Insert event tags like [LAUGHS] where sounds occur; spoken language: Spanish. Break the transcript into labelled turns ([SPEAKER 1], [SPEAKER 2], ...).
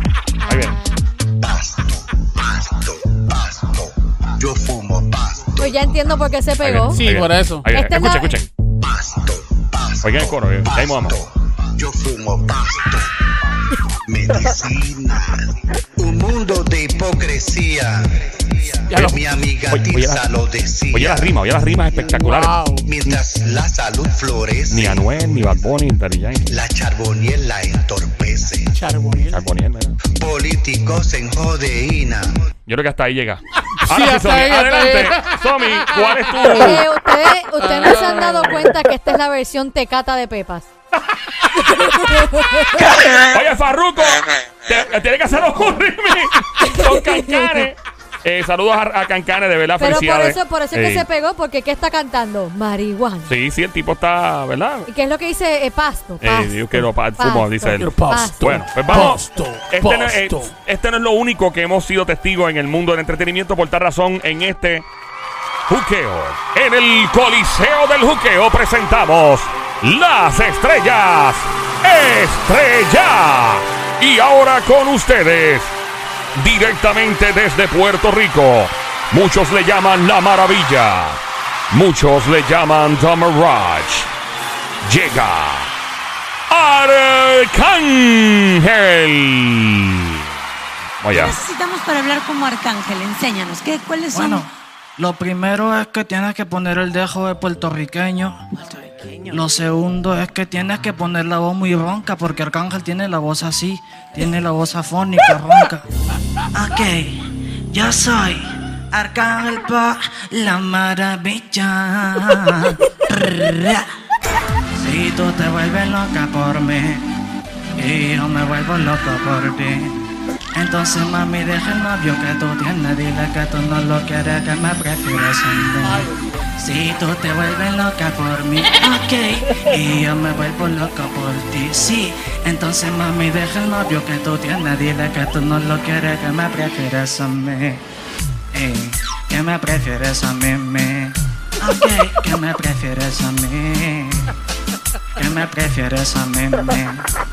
[SPEAKER 1] Ahí viene.
[SPEAKER 2] Pasto, pasto, pasto. Yo fumo pasto,
[SPEAKER 3] pues ya entiendo por qué se pegó.
[SPEAKER 4] Sí, por eso.
[SPEAKER 1] Ahí viene.
[SPEAKER 3] Este es
[SPEAKER 1] Escuchen,
[SPEAKER 3] la-
[SPEAKER 1] escuchen.
[SPEAKER 2] pasto, pasto.
[SPEAKER 1] Oigan el coro, eh. ahí vamos.
[SPEAKER 2] pasto. Yo fumo pasto. Medicina. Un mundo de hipocresía.
[SPEAKER 4] Ya lo-
[SPEAKER 2] Mi amiga
[SPEAKER 1] Oye, oye,
[SPEAKER 2] Tirsa
[SPEAKER 1] la-
[SPEAKER 2] lo decía.
[SPEAKER 1] Oye las rimas, oye las rimas espectaculares.
[SPEAKER 4] Wow.
[SPEAKER 2] Mientras la salud florece,
[SPEAKER 1] Ni Anuel, ni Bad Bunny, ni Daddy Yankee.
[SPEAKER 2] la charboniel la entorpece.
[SPEAKER 4] Charboniel.
[SPEAKER 1] Charboniel.
[SPEAKER 2] Políticos en jodeína.
[SPEAKER 1] Yo creo que hasta ahí llega.
[SPEAKER 4] Sí,
[SPEAKER 1] Ahora sí,
[SPEAKER 4] hasta
[SPEAKER 1] Somi,
[SPEAKER 4] ahí,
[SPEAKER 1] adelante. Somi, ¿cuál es tu...?
[SPEAKER 3] Eh, ustedes, ustedes no se han dado cuenta que esta es la versión tecata de Pepas. [LAUGHS]
[SPEAKER 1] Oye, Farruko, te- tiene que hacer un remix con Cancane. Eh, saludos a, a Cancane, de verdad,
[SPEAKER 3] Pero por
[SPEAKER 1] felicidades.
[SPEAKER 3] eso, por eso es que
[SPEAKER 1] Ey.
[SPEAKER 3] se pegó, porque ¿qué está cantando? Marihuana.
[SPEAKER 1] Sí, sí, el tipo está, ¿verdad?
[SPEAKER 3] ¿Y qué es lo que dice eh, pasto?
[SPEAKER 1] Eh,
[SPEAKER 3] pasto
[SPEAKER 1] yo quiero pa- fumo,
[SPEAKER 3] pasto,
[SPEAKER 1] dice él.
[SPEAKER 4] Quiero pasto.
[SPEAKER 1] Bueno, pues vamos.
[SPEAKER 4] Pasto,
[SPEAKER 1] Este no, es-
[SPEAKER 4] pasto.
[SPEAKER 1] este no es lo único que hemos sido testigos en el mundo del entretenimiento. Por tal razón, en este juqueo, en el Coliseo del Juqueo, presentamos las estrellas. Estrella. Y ahora con ustedes, directamente desde Puerto Rico. Muchos le llaman La Maravilla. Muchos le llaman The Mirage. Llega Arcángel.
[SPEAKER 5] ¿Qué
[SPEAKER 1] Vaya.
[SPEAKER 5] necesitamos para hablar como arcángel? Enséñanos. ¿Qué, ¿Cuáles son?
[SPEAKER 6] Bueno, lo primero es que tienes que poner el dejo de puertorriqueño. Lo segundo es que tienes que poner la voz muy ronca porque Arcángel tiene la voz así, tiene la voz afónica, ronca. [LAUGHS] Ok, yo soy Arcángel pa la maravilla. Ra. Si tú te vuelves loca por mí y yo me vuelvo loco por ti. Entonces mami deja el novio que tú tienes, dile que tú no lo quieres, que me prefieres a mí. Si tú te vuelves loca por mí, ok, y yo me vuelvo loco por ti, sí. Entonces mami deja el novio que tú tienes, dile que tú no lo quieres, que me prefieres a mí. Ey, que me prefieres a mí, me. Ok, que me prefieres a mí. Que me prefieres a mí, me.